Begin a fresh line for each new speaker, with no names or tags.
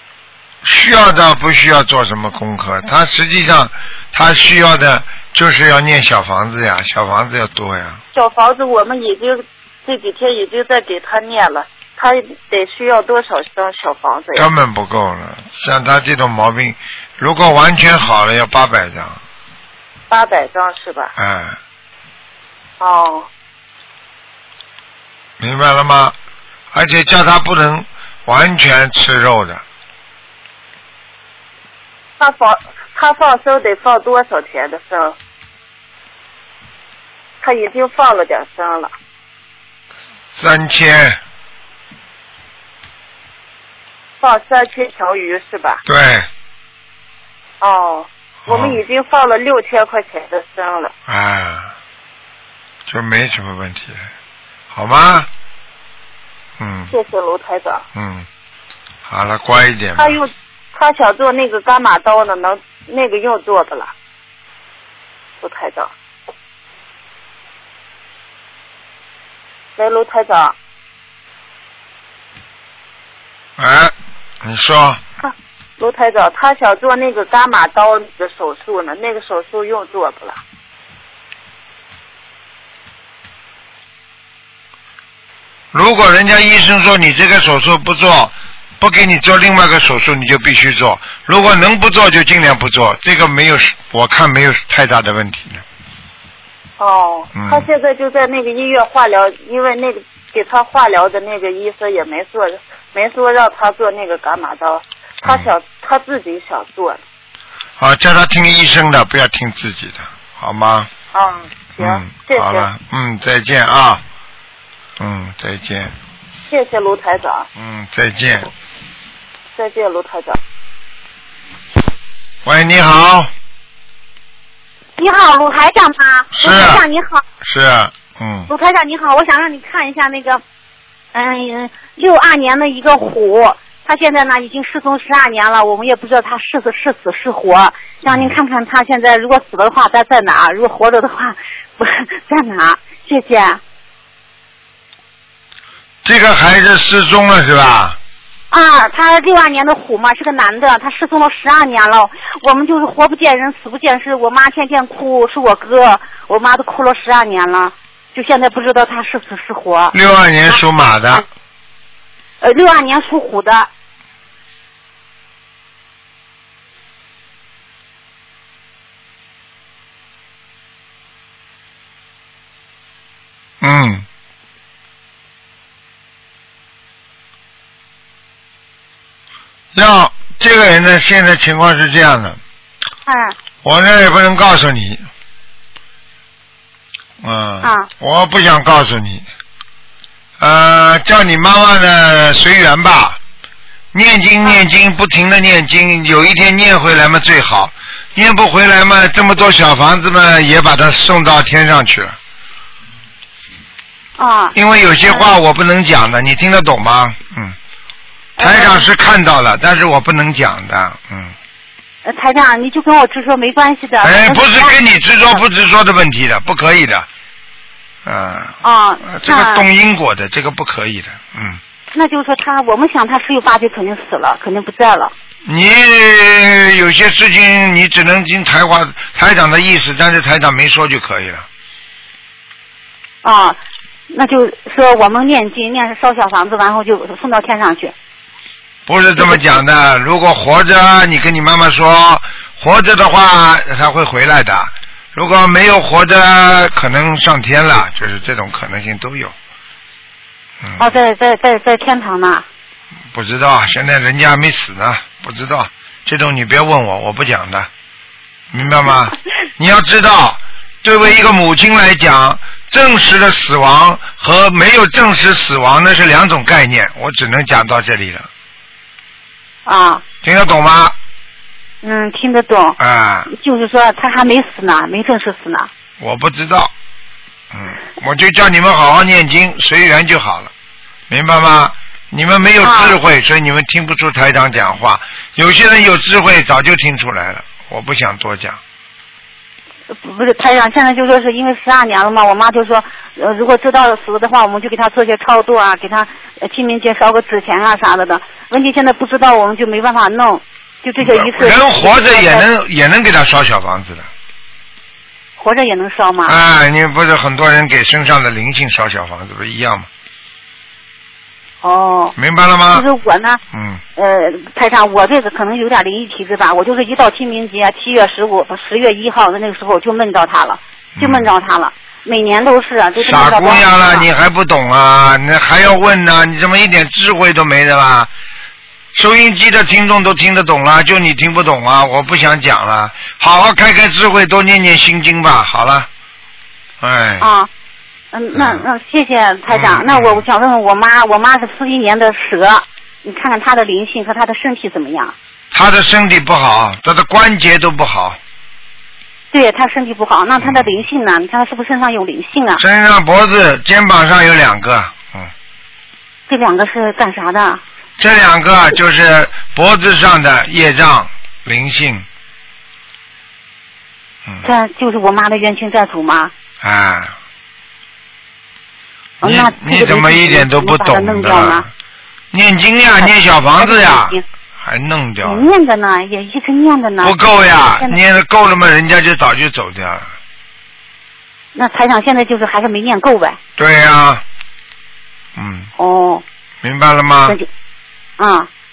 需要的不需要做什么功
嗯
课，他实际上他需要的就是要念小房子呀，小房子要多呀，
小房子我们已经这几天已经在给他念了，他得需要多少张小房子呀？
根本不够了。像他这种毛病，如果完全好了要八百张，
八百张是吧？
哎，
哦，
明白了吗？而且叫他不能完全吃肉的，
他放他放生得放多少钱的生？他已经放了点生了，
三千，
放三千条鱼是吧？
对，
哦，我们已经放了六千块钱的生了。
啊，就没什么问题了，好吗？嗯
谢谢卢台长。
嗯，好了，乖一点吧
他。又他想做那个伽马刀呢，能那个用做的了，卢台长。喂，卢台长，
哎，你说
卢台长，他想做那个伽马刀的手术呢，那个手术用做的了。
如果人家医生说你这个手术不做，不给你做另外一个手术，你就必须做。如果能不做就尽量不做，这个没有，我看没有太大的问题呢。
哦，
嗯
他现在就在那个医院化疗，因为那个给他化疗的那个医生也没说没说让他做那个伽马刀，他想、他自己想做的。
啊，叫他听医生的，不要听自己的，好吗？
嗯，行，
嗯，
谢
好
谢
了，嗯，再见啊，嗯，再见，
谢谢卢台长，
嗯，再见。
再见卢台长。
喂，你好，
你好，鲁台长吗？
是
鲁台长你好，
是，嗯，
鲁台长你好，我想让你看一下那个，嗯，六二年的一个虎，他现在呢已经失踪十二年了，我们也不知道他是死是死是活，让您看看他现在如果死了的话他在哪儿，如果活着的话不在哪儿，谢谢。
这个孩子失踪了是吧？
啊，他六二年的虎嘛，是个男的，他失踪了十二年了。我们就是活不见人，死不见尸。我妈天天哭，是我哥，我妈都哭了十二年了，就现在不知道他是死是活。
六二年属马的，
呃，六二年属虎的，
嗯，要这个人呢，现在情况是这样的，
嗯
我呢也不能告诉你，嗯，
啊
我不想告诉你，呃，叫你妈妈呢随缘吧，念经
啊
念经，不停的念经，有一天念回来嘛最好，念不回来嘛，这么多小房子嘛也把它送到天上去了，
啊，
因为有些话我不能讲的，你听得懂吗？嗯，台长是看到了，但是我不能讲的，嗯，
呃台长，你就跟我直说没关系的。
哎，
我
不是跟你执着不执着的问题的，不可以的，嗯。
啊，
呃这个
那
动因果的，这个不可以的，嗯。
那就是说他，我们想他十有八九肯定死了，肯定不在了。
你有些事情你只能听台话台长的意思，但是台长没说就可以了。
啊，那就是说我们念经念烧小房子，然后就送到天上去。
不是这么讲的，如果活着，你跟你妈妈说，活着的话他会回来的；如果没有活着，可能上天了，就是这种可能性都有。嗯
哦，在在在在天堂呢。
不知道，现在人家还没死呢，不知道。这种你别问我，我不讲的。明白吗？你要知道，对为一个母亲来讲，证实的死亡和没有证实死亡那是两种概念。我只能讲到这里了，
啊，
听得懂吗？
嗯，听得懂，
啊、
就是说他还没死呢，没正式死呢。
我不知道，嗯，我就叫你们好好念经，随缘就好了，明白吗？你们没有智慧，所以你们听不出台长讲话。有些人有智慧，早就听出来了。我不想多讲，
不不是台长，现在就说是因为十二年了嘛，我妈就说，呃，如果知道死了的话，我们就给她做些超度啊，给她呃清明节烧个纸钱啊啥的的。问题现在不知道，我们就没办法弄，就这些一次。嗯啊
人活着也能也能给他烧小房子的。
活着也能烧吗？
啊，你不是很多人给身上的灵性烧小房子，不是一样吗？
哦，
明白了吗
其实我呢，
嗯，
呃，台长，我这个可能有点灵异体质吧，我就是一到清明节，啊七月十五、十月一号的那个时候我就梦到他了，就梦到他了，每年都是啊，就是梦
嗯傻
到
姑
多少
娘了，
次
你还不懂啊？那还要问呢、你怎么一点智慧都没的啦？收音机的听众都听得懂了，就你听不懂啊！我不想讲了，好好开开智慧，多念念心经吧。好了，哎，
啊。嗯，那那谢谢台长。
嗯
那我我想问问我妈，我妈是四一年的蛇，你看看她的灵性和她的身体怎么样？
她的身体不好，她的关节都不好，
对她身体不好，那她
嗯
的灵性呢？你看她是不是身上有灵性啊？
身上、脖子、肩膀上有两个，嗯
这两个是干啥的？
这两个就是脖子上的业障灵性嗯
这就是我妈的冤亲债主吗？
啊。
哦
你
那
你怎么一点都不
这个灵
懂
性怎么把它弄掉
的
呢？？
念经呀，念小房子呀，啊还弄掉
我，念着呢，也一直念着呢。
不够呀，
现在
念的够了嘛，人家就早就走掉了。
那台长现在就是还是没念够呗。
对呀，嗯，
哦，
明白了吗
那？就，啊、